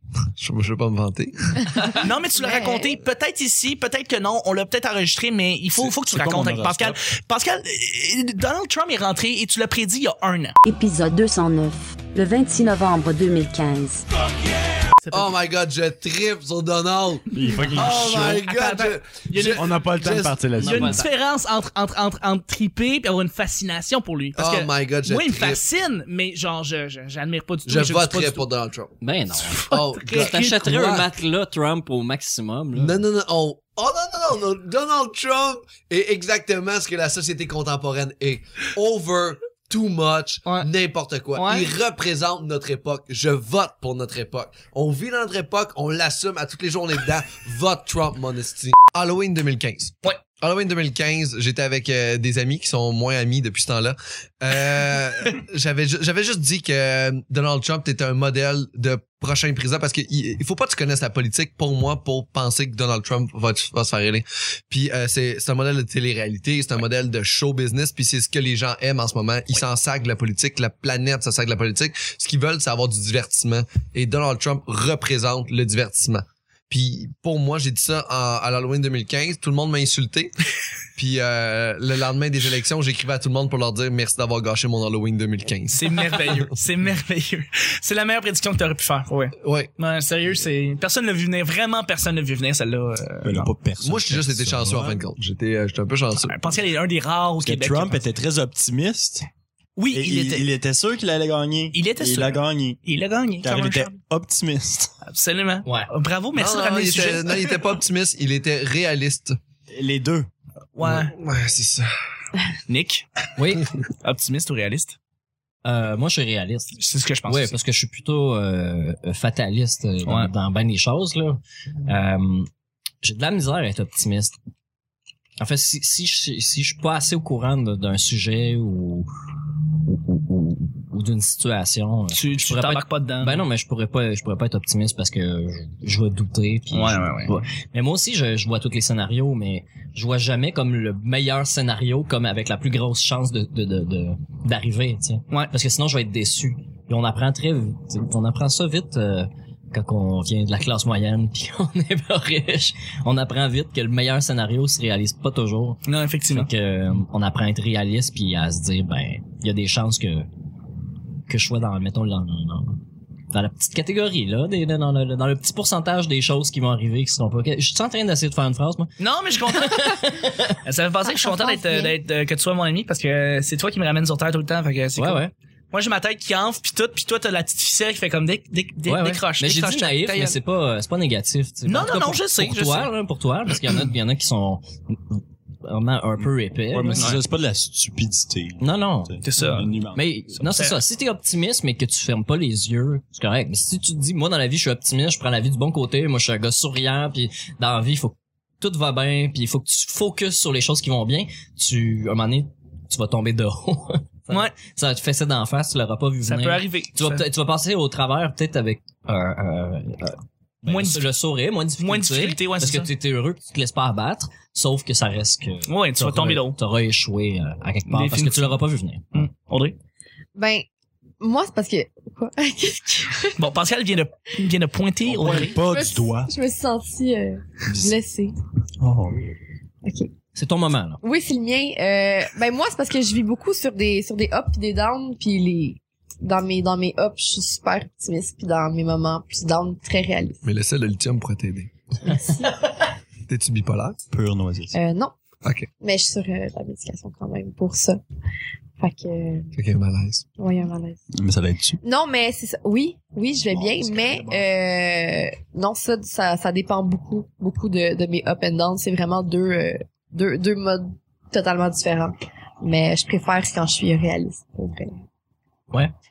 Je, je vais pas me vanter. Non, mais tu l'as Mais- raconté. Peut-être ici, peut-être que non. On l'a peut-être enregistré, mais il faut, faut que tu le c'est pas racontes mon avec Pascal. Pascal, euh, Donald Trump est rentré et tu l'as prédit il y a un an. Épisode 209, le 26 novembre 2015. Oh my god, je tripe sur Donald. Il est fucking Oh chaud. my Attends, god. attends. je- Il y a je- des- On n'a pas le temps de Just- partir Il y a là-dessus. une différence entre, entre, entre, entre triper et avoir une fascination pour lui. Parce Oh que my god, je moi, il me tripe. fascine, mais genre, je, je- j'admire pas du tout. Je mais je dis pas voterai du tout. pour Donald Trump. Ben non. Oh, Je God. t'achèterais Quoi? un matelas Trump au maximum. Là. Non, non, non. Oh, oh, non, non, non, non. Donald Trump est exactement ce que la société contemporaine est. Over, too much, Ouais. n'importe quoi. Ouais. Il représente notre époque. Je vote pour notre époque. On vit dans notre époque, on l'assume à toutes les journées dedans. Vote Trump, mon esti. Halloween 2015. Ouais. Halloween 2015, j'étais avec euh, des amis qui sont moins amis depuis ce temps-là. Euh, j'avais ju- j'avais juste dit que euh, Donald Trump était un modèle de prochain président parce que il, il faut pas que tu connaisses la politique pour moi pour penser que Donald Trump va, t- va se faire élire. Puis euh, c'est c'est un modèle de télé-réalité, c'est un modèle de show business, puis c'est ce que les gens aiment en ce moment. Ils s'en sacrent de la politique, la planète s'en sacre de la politique. Ce qu'ils veulent, c'est avoir du divertissement. Et Donald Trump représente le divertissement. Puis pour moi, j'ai dit ça en- à l'Halloween 2015, tout le monde m'a insulté. Puis euh, le lendemain des élections, j'écrivais à tout le monde pour leur dire merci d'avoir gâché mon Halloween 2015. C'est merveilleux. c'est merveilleux. C'est la meilleure prédiction que t'aurais pu faire. Ouais. Ouais. Non, sérieux, c'est, personne ne l'a vu venir. Vraiment, personne ne l'a vu venir, celle-là. euh, Ben là, pas personne. Moi, j'ai juste été chanceux en fin de compte. J'étais euh, j'étais un peu chanceux. Pascal est un des rares au Parce que Québec. Trump était très optimiste. Oui, Et il, était. sûr qu'il allait gagner. Il était Il sûr. a gagné. Il a gagné. Car comme il un était champ. optimiste. Absolument. Ouais. Oh, Bravo, merci non, de non, il ramener le était- sujet. non, il était pas optimiste, il était réaliste. Les deux. Ouais. Ouais, c'est ça. Nick, Oui. optimiste ou réaliste? Euh, moi, je suis réaliste. C'est ce que je pense. Ouais, aussi. parce que je suis plutôt euh, fataliste euh, dans, Ouais. dans ben des choses là. Euh, j'ai de la misère à être optimiste. En fait, si si je si je suis pas assez au courant de- d'un sujet ou ou, ou- ou- ou d'une situation, euh, tu, tu pourrais pas t'embarques pas dedans. ben non, mais je pourrais pas je pourrais pas être optimiste parce que je, je vais douter puis Ouais, je- ouais, ouais. Mais moi aussi je, je vois tous les scénarios mais je vois jamais comme le meilleur scénario comme avec la plus grosse chance de de de- de- d'arriver, tu sais Ouais. parce que sinon je vais être déçu. Et on apprend très vite, on apprend ça vite euh, quand on vient de la classe moyenne puis on est pas riche. On apprend vite que le meilleur scénario se réalise pas toujours. Non, Fait effectivement. que euh, on apprend à être réaliste puis à se dire ben il y a des chances que que je sois dans mettons dans, dans, dans la petite catégorie là, des- dans, le, dans le petit pourcentage des choses qui vont arriver qui seront pas. Je suis en train d'essayer de faire une phrase moi. Non, mais je suis content. ça fait penser que je suis content d'être, euh, d'être, euh, que tu sois mon ami parce que euh, c'est toi qui me ramène sur terre tout le temps. Fait que c'est Ouais cool. ouais. Moi, j'ai ma tête qui enfle puis tout, puis toi, t'as la petite ficelle qui fait comme dé, dé, dé- ouais, ouais. décroche. Mais j'ai décroche, dit naïf, ta mais gueule. c'est pas, euh, c'est pas négatif. tu sais. Non, En tout non, cas, non, pour- je sais, Pour je toi, sais. là, pour toi, parce qu'il y en a, il y en a qui sont vraiment un peu épais. Ouais, mais là. c'est ça, c'est pas de la stupidité. Non, là. non. C'est- C'est ça. Ben, une nuance. Mais non, c'est ça. Si t'es optimiste mais que tu fermes pas les yeux, c'est correct. Mais si tu te dis, moi dans la vie, je suis optimiste, je prends la vie du bon côté, moi je suis un gars souriant, puis dans la vie, il faut tout va bien, puis il faut que tu focuses sur les choses qui vont bien, tu, à un moment donné, tu vas tomber de haut. ça, Ouais. Ça te fait ça d'en face, tu l'auras pas vu Ça venir. peut arriver. Tu vas, Ça- peut-être- tu vas passer au travers peut-être avec un- un- un- ben, Moins de le, le sourire, moins de difficulté. Moins de difficulté, ouais, parce c'est que ça. tu étais heureux, que tu te laisses pas abattre, sauf que ça reste que Ouais, tu vas tomber là-haut. Tu auras échoué euh, à quelque part parce que tu l'auras pas vu venir. Mm. Audrey? Ben, moi, c'est parce que. Quoi? Qu'est-ce que. Bon, Pascal vient de, vient de pointer Audrey. je Pas me du suis- doigt. Je me suis sentie euh, blessée. Oh. C'est ton moment, là. Oui, c'est le mien. Euh, ben moi, c'est parce que je vis beaucoup sur des sur des ups puis des downs, puis les dans mes dans mes ups, je suis super optimiste, puis dans mes moments plus down, très réaliste. Mais le sel de lithium pourrait t'aider. Merci. T'es-tu bipolaire? Pure noisette. Euh, non. Ok. Mais je suis sur euh, la médication quand même pour ça. Fait que euh, Fait qu'il y a un malaise. ouais, un malaise. Mais ça va être dessus. Non, mais c'est ça. Oui, oui, je vais Bon, bien, c'est mais euh, non, ça, ça, ça dépend beaucoup, beaucoup de, de mes up and down. C'est vraiment deux, euh, deux, deux modes totalement différents. Mais je préfère quand je suis réaliste, pour vrai. Ouais.